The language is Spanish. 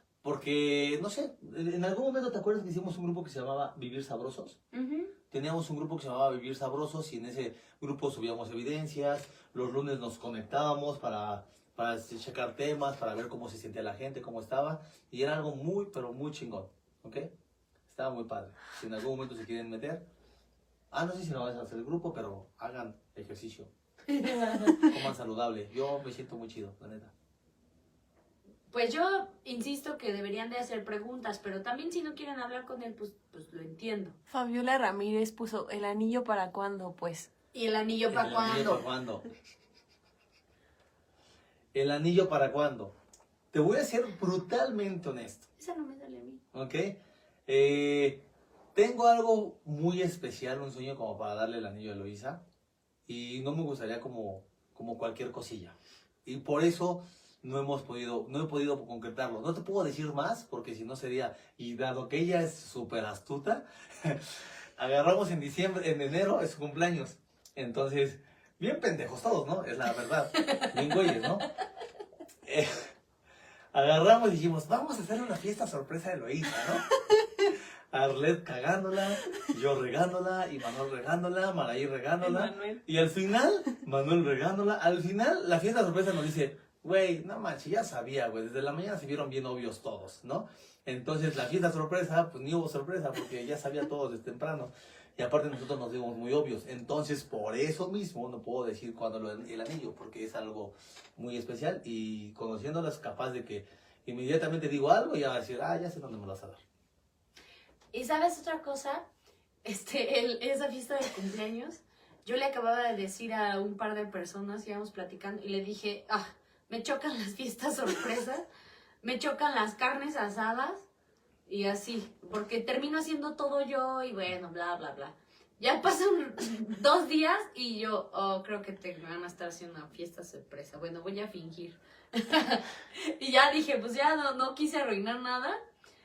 porque, no sé, en algún momento te acuerdas que hicimos un grupo que se llamaba Vivir Sabrosos. Ujú. Teníamos un grupo que se llamaba Vivir Sabrosos y en ese grupo subíamos evidencias, los lunes nos conectábamos para, para checar temas, para ver cómo se sentía la gente, cómo estaba, y era algo muy, pero muy chingón, ¿ok? Estaba muy padre. Si en algún momento se quieren meter, ah, no sé si no vas a hacer el grupo, pero hagan ejercicio, coman saludable. Yo me siento muy chido, la neta. Pues yo insisto que deberían de hacer preguntas, pero también si no quieren hablar con él, pues, pues lo entiendo. Fabiola Ramírez puso el anillo para cuándo, pues. ¿Y el anillo para ¿El anillo cuándo? para cuándo? ¿El anillo para cuándo? Te voy a ser brutalmente honesto. Esa no me sale a mí. ¿Ok? Eh, tengo algo muy especial, un sueño como para darle el anillo a Eloisa. Y no me gustaría como, como cualquier cosilla. Y por eso no hemos podido, no he podido concretarlo. No te puedo decir más, porque si no sería, y dado que ella es súper astuta, agarramos en diciembre, en enero, es su cumpleaños. Entonces, bien pendejos todos, ¿no? Es la verdad. Bien güeyes, ¿no? Eh, agarramos y dijimos, vamos a hacer una fiesta sorpresa de Eloísa, ¿no? Arlet cagándola, yo regándola, y Manuel regándola, Maraí regándola. Y al final, Manuel regándola. Al final, la fiesta sorpresa nos dice, güey, no manches, ya sabía, güey. Desde la mañana se vieron bien obvios todos, ¿no? Entonces, la fiesta sorpresa, pues ni hubo sorpresa, porque ya sabía todos desde temprano. Y aparte nosotros nos dimos muy obvios. Entonces, por eso mismo no puedo decir cuándo lo, el anillo, porque es algo muy especial. Y conociéndolas, capaz de que inmediatamente digo algo y ya va a decir, ah, ya sé dónde me lo vas a dar. ¿Y sabes otra cosa? Este, el, esa fiesta de cumpleaños, yo le acababa de decir a un par de personas, íbamos platicando, y le dije, ah, me chocan las fiestas sorpresas, me chocan las carnes asadas, y así, porque termino haciendo todo yo, y bueno, bla, bla, bla. Ya pasan dos días y yo, oh, creo que te van a estar haciendo una fiesta sorpresa. Bueno, voy a fingir. y ya dije, pues ya no, no quise arruinar nada.